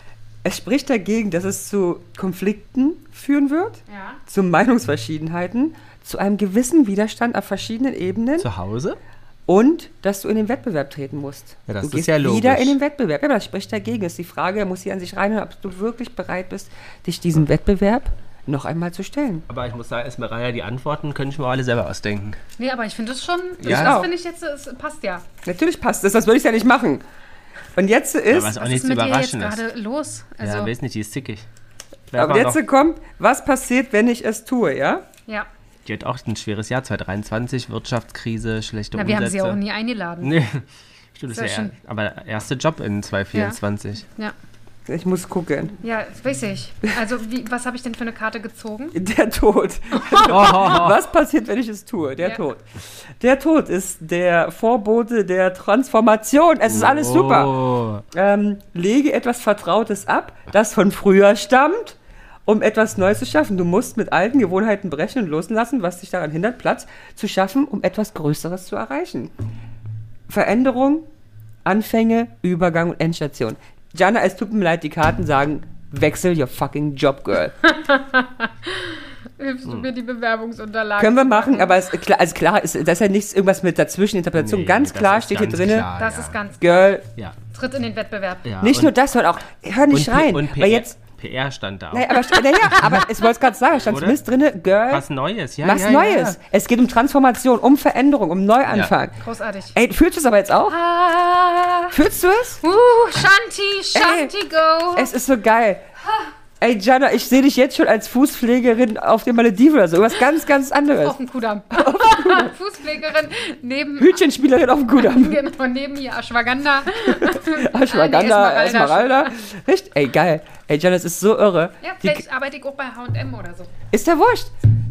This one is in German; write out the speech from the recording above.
Es spricht dagegen, dass es zu Konflikten führen wird, Ja. zu Meinungsverschiedenheiten, zu einem gewissen Widerstand auf verschiedenen Ebenen Zu Hause? und dass du in den Wettbewerb treten musst. Ja, das du ist ja logisch. wieder in den Wettbewerb. Ja, aber das spricht dagegen. Ist die Frage, er muss hier an sich reinhören, ob du wirklich bereit bist, dich diesem Wettbewerb noch einmal zu stellen. Aber ich muss sagen, Esmeralda, die Antworten könnte ich mir alle selber ausdenken. Nee, aber ich finde es schon, Ja. das finde ich jetzt, es passt ja. Natürlich passt das, sonst würde ich es ja nicht machen. Und jetzt Ja, ist. was auch Was nichts ist mit dir jetzt Überraschendes. gerade los? Also, ja, ja, weiß nicht, die ist zickig. Aber Werf mal jetzt kommt, was passiert, wenn ich es tue, ja? noch. Die hat auch ein schweres Jahr 2023, Wirtschaftskrise, schlechte Na, wir haben Umsätze. sie ja auch nie eingeladen. Nee. Stimmt, das Sehr ist ja, schön. aber der erste Job in 2024. Ja, Ich muss gucken. ja, das weiß ich. Also, wie, was habe ich denn für eine Karte gezogen? Der Tod. Oh. Was passiert, wenn ich es tue? Der Ja. Tod. Der Tod ist der Vorbote der Transformation. Es ist alles super. Oh, Ähm, lege etwas Vertrautes ab, das von früher stammt, um etwas Neues zu schaffen. Du musst mit alten Gewohnheiten brechen und loslassen, was dich daran hindert, Platz zu schaffen, um etwas Größeres zu erreichen. Veränderung, Anfänge, Übergang und Endstation. Jana, es tut mir leid, die Karten sagen, wechsel your fucking job, girl. Hilfst du Hm. mir die Bewerbungsunterlagen? Können wir zu machen, aber es, klar, also klar ist, das ist ja nichts irgendwas mit dazwischen Interpretation. nee, ganz das klar ist steht ganz hier drin, klar, Das Ah, ja. ist ganz, girl, Ja. tritt in den Wettbewerb. ja. nicht und- nur das, sondern auch, hör nicht und P- rein. Und PR, weil jetzt, äh, PR stand da auch. Naja, aber, st- naja, aber ich wollte es gerade sagen, stand Oder? zumindest drin, Girl, Was Neues, ja. mach's ja, Neues. Ja. Es geht um Transformation, um Veränderung, um Neuanfang. Großartig. Ey, fühlst du es aber jetzt auch? Ah, Fühlst du es? uh, Shanti, Shanti, go. Es ist so geil. Ey, Jana, ich sehe dich jetzt schon als Fußpflegerin auf den Malediven oder so. Irgendwas ganz, ganz anderes. auf dem Kudamm. Fußpflegerin neben, Hütchenspielerin auf dem Kudamm. genau, neben hier Ashwagandha. Ashwagandha, Ah, die Esmeralda. Esmeralda. Richtig? Ey, geil. Ey, Jana, es ist so irre. Ja, Die, vielleicht arbeite ich auch bei H&M oder so. ist ja wurscht.